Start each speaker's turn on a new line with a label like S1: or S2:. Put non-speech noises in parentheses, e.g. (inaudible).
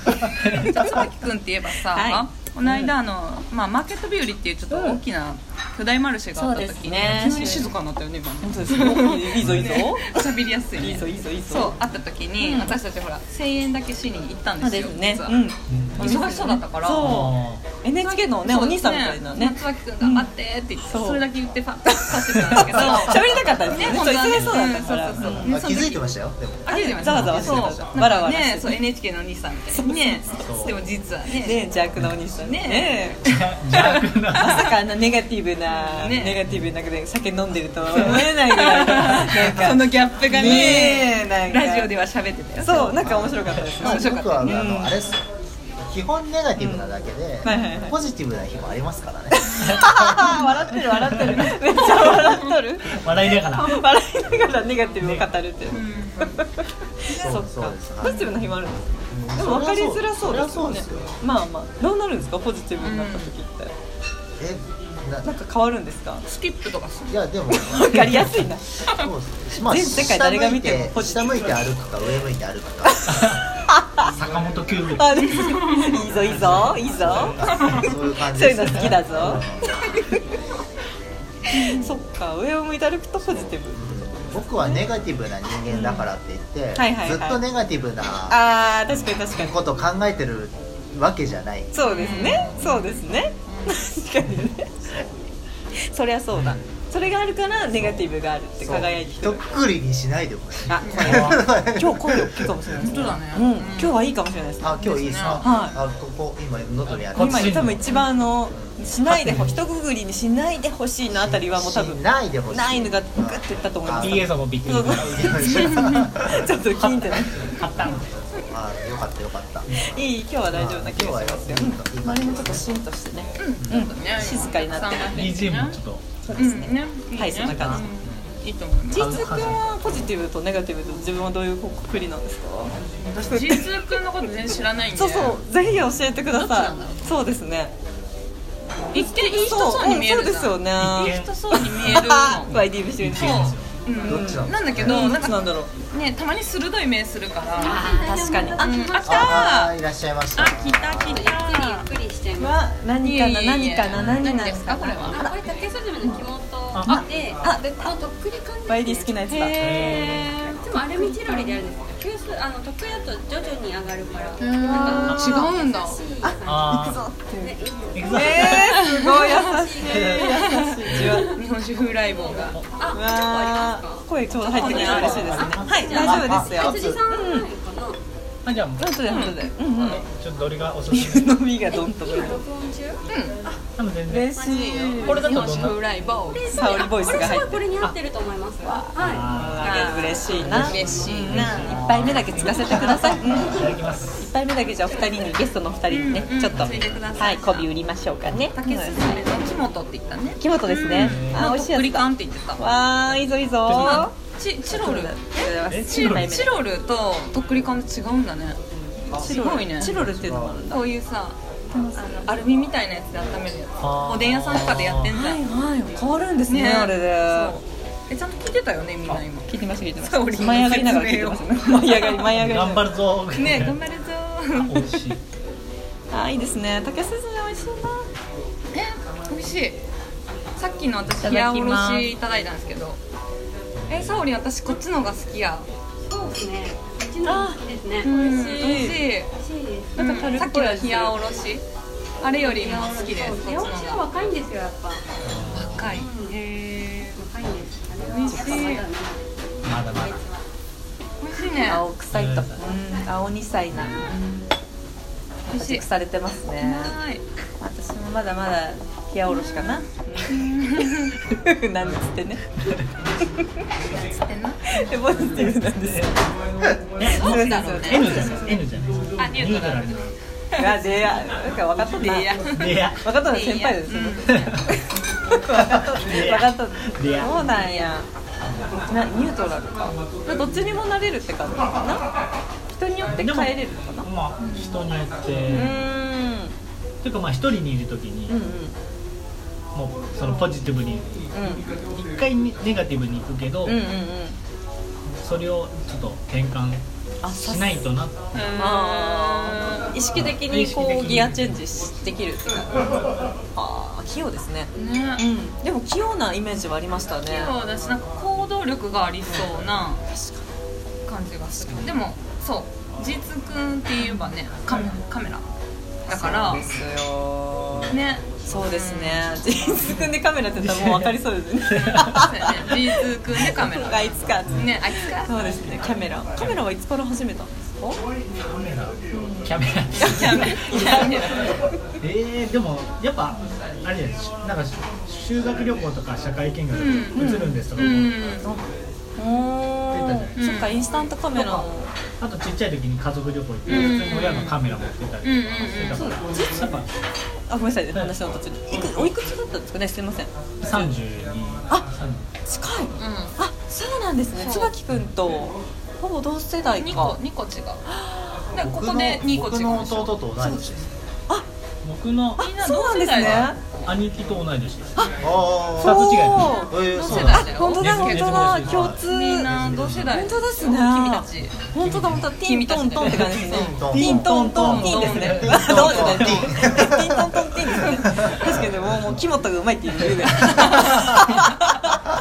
S1: な
S2: じゃあ椿君って言えばさ、
S1: は
S2: この間あの、まあ、マーケット日和っていうちょっと大きな巨大マルシェがあった
S1: そうで
S2: 時
S1: すね
S2: 急に静かになったよね今ね
S1: 本当
S2: (laughs)
S1: ですかいいぞいいぞ
S2: 喋りやすいね
S1: いいぞいいぞいいぞ
S2: そうあった時に、私たちほら1000円だけしに行ったん
S1: そう
S2: です
S1: で
S2: よ
S1: すね
S2: 実は
S1: うん
S2: 忙しそうだったから
S1: そ
S3: もう
S1: う NHK のねお
S2: そう
S1: 兄さんみたいなね
S2: 椿君頑張ってって言って、
S1: そう
S2: それだけ言ってパッと立ってたんだ
S1: (laughs)
S2: け
S1: そう
S2: ど
S1: (laughs) 喋りたかったですね
S2: ね
S1: ちょっ
S2: 本
S1: と
S2: 当は
S1: 忙
S2: ね
S1: しそうだったから
S2: うんそうそうそう
S4: あ気づいてましたよ。でも
S2: ありがとうご
S1: ざ
S2: ざ
S1: わ
S2: い
S1: ざ
S2: ま
S1: わ
S2: す
S1: してた
S2: そう
S1: じゃんわらわら
S2: ね
S1: して
S2: そう NHK のお兄さんみたいにねでも実はね
S1: ね邪悪なお兄さんね
S2: ね
S3: 邪悪な。
S1: まさかあんなネガティブな、
S2: ね
S1: ネガティブなで酒飲んでるとは思えないぐらいなんか
S2: (laughs) そのギャップがね
S1: ねえなんか
S2: ラジオでは喋ってたよ
S1: そうなんか面白かったですね
S2: 面白かった
S4: 僕はあのあれっすよ。基本ネガティブなだけで
S1: はいはいはい、
S4: ポジティブな日もありますからね。
S1: (laughs) 笑ってる笑ってるめっちゃ笑っ
S3: 笑いながら
S1: 笑いながらネガティブを語るっていう、
S4: そう
S1: そっ
S4: そう
S1: か
S4: です
S1: ポジティブな日もあるんですね (laughs) でも分かりづらそうですよね
S4: そりゃそうですよ
S1: まあまあどうなるんですかポジティブになった時って、
S4: えな
S1: なんか変わるんですか
S2: スキップとかする
S4: いやでも
S1: 分かりやすいな
S4: そうですねまあ
S1: 全世界誰が見てもポジテ
S4: 下
S1: ィブ
S4: 向いて下向いて歩くか上向いて歩くか
S3: 坂本九部
S1: あでもいいぞいいぞいいぞ (laughs)
S4: そういう感じ
S1: そう
S4: で
S1: いう
S4: すね
S1: の好きだぞそっか上を向いて歩くとポジティブ
S4: 僕はネガティブな人間だからって言って、
S1: はいはいはい
S4: ずっとネガティブな
S1: あー確かに確かに
S4: こと考えてるわけじゃない
S1: そうですねそうですね確かにねそりゃそうだそれがあるからネガティブがあるって輝いてく
S4: そう
S1: る
S4: ひとくくりにしないでほ
S2: (laughs)
S4: しい
S1: あこれは今日声大きいかもしれない
S2: 本当だね
S1: うん
S2: うん
S1: 今日はいいかもしれないです
S4: あ今日いいさ、
S1: はい
S4: あここ今喉にある
S3: こっち
S1: 今多分一番あのしないでほ一括りにしないでほしいのあたりはもう多分
S4: しないでほしい
S1: ないのがグッ
S4: (laughs)
S1: ていったと思います
S3: BA さんもびっくり
S1: そうそうちょっとキーンって
S2: (laughs)
S1: ね
S3: 買ったの
S4: あよかったよかった
S1: いい今日は大丈夫な気がしますよ
S4: 今日はよかった
S1: うん周りもちょっとシーンとしてね
S2: うんちょっとね
S1: 静かになって
S2: た
S3: BGM もちょっと
S1: そう
S2: う
S1: です
S2: ん
S1: ね
S2: ね
S1: はい
S2: ね
S1: そんな感じ
S2: うんいいと思います
S1: ちーつくんはポジティブとネガティブと自分はどういうくくりなんですか
S2: 私 G2 くんのこと全然知らないんで
S1: そうそうぜひ教えてくだ
S2: どっち
S1: さ
S2: なんだろ
S1: いそうですね
S2: 一見いい人そうに見える
S1: ん
S2: じ
S1: そう
S2: ゃん
S1: ですよね
S3: 一
S2: いい
S3: 見
S2: 人そうに見える
S1: (laughs)
S2: もん
S1: YDB 主演
S3: 一見ですよ
S2: そう、うん、
S4: どっちなんだ
S2: なんだけ
S1: ど
S2: ど
S1: う
S2: な
S1: なんんなん
S2: か
S1: だろう
S2: ねたまに鋭い目するから
S1: 確かに
S2: あ,、うん、あ来た
S4: ああ
S2: ー
S4: いらっしゃいました
S2: あ来た来た
S5: ゆっくりしちゃいます。
S1: は何かな何かな何なん
S2: で
S1: ですす
S2: か
S1: か
S2: これは
S5: あ、これ竹スズメの着
S3: あ
S5: 物で、あ、で、このとっくり感じ。
S1: YD 好きなやつだ
S5: いつもアルミチロリでやるんですけど、急須あの得意だと徐々に上がるから。
S2: 違うんだ
S5: あ、
S3: あ
S5: ね、いいよ
S3: ー行くぞ
S1: えーすごい優しい優しい
S2: 日本酒風来坊が
S5: あ、
S1: う
S5: ちょ
S1: わー声
S5: っとあります
S1: ちょうど入ってきて嬉しいですねはい大丈夫です
S5: か。あ
S1: よ
S5: 辻さんはないかな。
S3: あじゃあもう
S1: 本当で本当でうんうん
S3: ちょっとどれがおすすめ
S1: 飲みがどんとくる
S5: 今録音中。
S3: 多分全然
S1: 嬉しい
S3: これだ
S2: 日
S3: と
S2: 本
S3: どん
S2: 酒
S3: な
S2: 風来坊
S1: 沙織ボイスが入って
S5: これに合ってると思います。は
S3: あ
S1: 嬉しいな
S2: 嬉しい
S1: な一杯目だけつかせてください、うん、
S3: ーいただきます
S1: 一杯目だけじゃあお二人にゲストのお二人にね、
S2: うんうん
S1: ちょっと
S2: ついでくださ
S1: はいい媚び売りましょうかね
S2: 竹すずめの木本って言ったね
S1: 木本ですね、
S2: うん
S1: あ美味しい
S2: と
S1: やつ
S2: っくり
S1: だ
S2: 感って言ってた
S1: わーいいぞいい
S3: あ
S1: ぞ
S2: チチロル
S3: え
S2: チロルチロルととっくり感って違うんだねすごいね
S1: チロルっていうのもあるんだ
S2: こういうさあのアルミみたいなやつで温めるやつ
S3: あー
S2: おでん屋さんとかでやってんじゃん
S1: はい変わるんですねあれで
S2: そうえちゃんと聞いてたよねみんな今
S1: 聞いてました聞いてまし
S2: 沙
S1: た
S2: 織の
S1: 舞い上がりながら聞いてましたね舞い上がり舞い上がり
S3: 頑張るぞ
S2: ね頑張るぞー
S3: 美味しい
S1: あーいいですね竹鈴美味しいな
S2: ね美味しいさっきの私
S1: ただ
S2: 冷やお
S1: き
S2: ろ
S1: ます
S2: しいただいたんですけどえ沙織私こっちのが好きや
S5: い。そうですね。こっちの好きですね。
S2: うん
S1: 美味しい
S2: 美味しい
S5: 美味しいです。
S1: なんか
S2: うんさ
S1: 樽
S2: っ
S1: っ
S2: き
S1: ぽい
S2: の
S1: 味
S2: 冷やおろしあれよりも好きですこっち
S5: 手
S2: の
S5: 落ちが
S2: が
S5: 若いんですよ、やっぱ。
S2: 若い
S5: うん、えー、若いんです。あれは
S2: 美味しい
S5: やっぱまだね
S3: まだまだ
S2: 美味しいね
S1: 青臭いと、うん、青二歳な
S2: 美味しい
S1: 熟されてますね
S2: はい
S1: 私もまだまだ冷やおろしかななんつってね
S2: つってんな
S1: でポジティブなんですよ (laughs)
S3: え
S1: そうなんですよ
S3: N じゃない N じゃない
S2: あニュートラル
S3: ニュー
S1: あでやなんか分かっとった
S2: でや
S1: 分
S3: トラルレア
S1: かっとった先輩ですよ
S2: うん
S1: (laughs) 分かっとった
S3: で
S1: 分
S3: や
S1: かっとっ
S3: でや
S1: たそうなんやなニュートラルかどっちにもなれるって感じかな人によって
S3: でも
S1: 変えれるのかなう
S3: まあ人によって
S1: ー
S3: て
S1: ん
S3: いうかまあ一人にいるとき
S1: うんう
S3: に
S1: ん
S3: もうそのポジティブに一回ネガティブに行くけど
S1: うんうんうんうん
S3: それをちょっと転換
S1: あ
S3: しないとな
S1: あー意識的に
S3: 意識
S1: こ
S3: 的
S1: う
S3: に
S1: ギアチェンジしできるっていうかああ器用ですね
S2: ね
S1: うんでも器用なイメージはありましたね
S2: 器用だしなんか行動力がありそうな感じがするでもそう実くんって言えばねカメカメラだから
S1: そうですよ
S2: ね
S1: そうですねジーンズくんでカメラって言ったらもう分かりそうです
S3: (laughs)
S1: ね (laughs)
S2: そうやね実くんでカメラ
S1: あいつか
S2: ねあいつか
S1: そうですねカメラカメラはいつから始めたんですか
S3: カメラキャメラ
S2: キャメキャメラ
S3: えー、でもやっぱあれですなんか修学旅行とか社会見学とか映るんですとか、
S2: うん
S1: おお
S2: うん
S1: そっかインスタントカメラも
S3: あとちっちゃい時に家族旅行行って
S2: うん
S3: 普通に親のカメラ持ってたりとかしてたから、やっ
S1: あごめんなさい話の途中でいくおいくつだったんですかねすいません
S3: ぱ32
S1: あ近いあそうなんですね
S2: そう
S1: 椿君とほぼ同世代
S2: 2個
S1: か
S2: 二個違うでここで2個違う
S4: 僕
S2: でし
S4: の
S2: ょ
S4: 弟と同い年です
S3: 僕の
S2: みんな
S1: そうなんですね
S3: 兄貴と同い年です
S4: あ
S3: 二つ違い
S1: おー
S4: え
S2: 同世
S4: ー、そうなん
S2: 代
S4: だ
S2: だ
S1: あ
S2: よ
S1: 本当だ
S3: ね
S1: 本当だ
S3: ね
S1: 共通
S2: みんな同世代
S1: 本当ですね
S2: 君たち
S1: 本当だ本当だティン
S2: 君た
S1: ト
S2: ち
S1: ントンって感じですね
S4: そう
S1: ティントントンテ
S2: テ
S1: ィン
S2: ィン
S1: で
S2: ト
S1: す
S2: ン
S1: ね
S2: トン
S4: ティントント
S1: そう
S4: ン
S1: ですねテ
S4: ティン
S1: ィントントンティンですね確かにもうもうキモットがうまいっていう上で